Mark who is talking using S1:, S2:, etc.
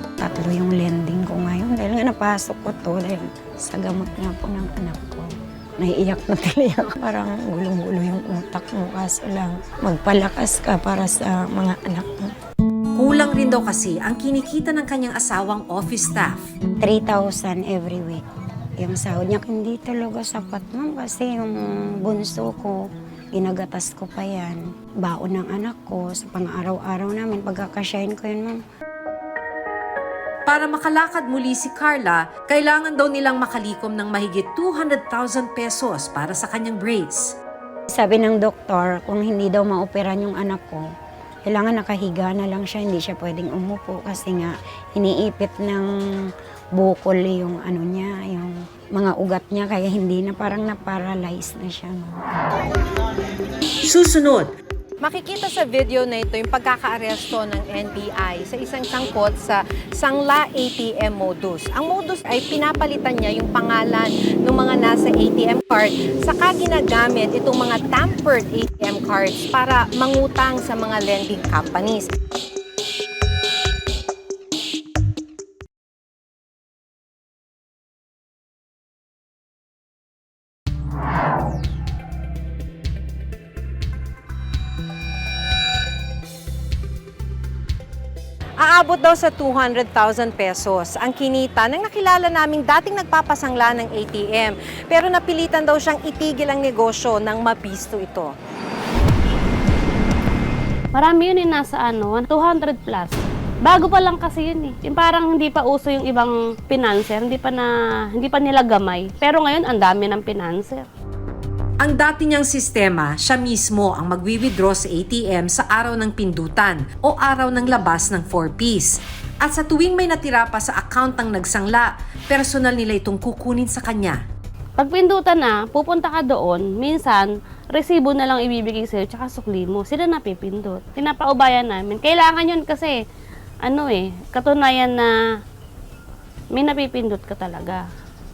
S1: Tatlo yung lending ko ngayon dahil nga napasok ko to dahil sa gamot nga po ng anak ko. Naiiyak na tiliyak. Parang gulong-gulo yung utak mo kaso lang magpalakas ka para sa mga anak mo.
S2: Kulang rin daw kasi ang kinikita ng kanyang asawang office staff.
S1: 3,000 every week. Yung sahod niya hindi talaga sapat ma'am kasi yung bunso ko, ginagatas ko pa yan. Baon ng anak ko sa pang-araw-araw namin. Pagkakasyahin ko yun ma'am.
S2: Para makalakad muli si Carla, kailangan daw nilang makalikom ng mahigit 200,000 pesos para sa kanyang brace.
S1: Sabi ng doktor, kung hindi daw maoperan yung anak ko, kailangan nakahiga na lang siya, hindi siya pwedeng umupo kasi nga iniipit ng bukol yung ano niya, yung mga ugat niya, kaya hindi na parang na-paralyze na siya.
S2: Susunod,
S3: Makikita sa video na ito yung pagkakaaresto ng NBI sa isang sangkot sa Sangla ATM modus. Ang modus ay pinapalitan niya yung pangalan ng mga nasa ATM card saka ginagamit itong mga tampered ATM cards para mangutang sa mga lending companies. Aabot daw sa 200,000 pesos ang kinita ng nakilala naming dating nagpapasangla ng ATM. Pero napilitan daw siyang itigil ang negosyo nang mabisto ito.
S4: Marami yun yung nasa ano, 200 plus. Bago pa lang kasi yun eh. Yung parang hindi pa uso yung ibang pinanser, hindi pa na hindi pa nila gamay. Pero ngayon ang dami ng pinanser.
S2: Ang dati niyang sistema, siya mismo ang magwi-withdraw sa ATM sa araw ng pindutan o araw ng labas ng 4-piece. At sa tuwing may natira pa sa account ng nagsangla, personal nila itong kukunin sa kanya.
S4: Pag pindutan na, pupunta ka doon, minsan, resibo na lang ibibigay sa'yo, tsaka sukli mo. Sila napipindot. Pinapaubayan namin. Kailangan yun kasi, ano eh, katunayan na may napipindot ka talaga.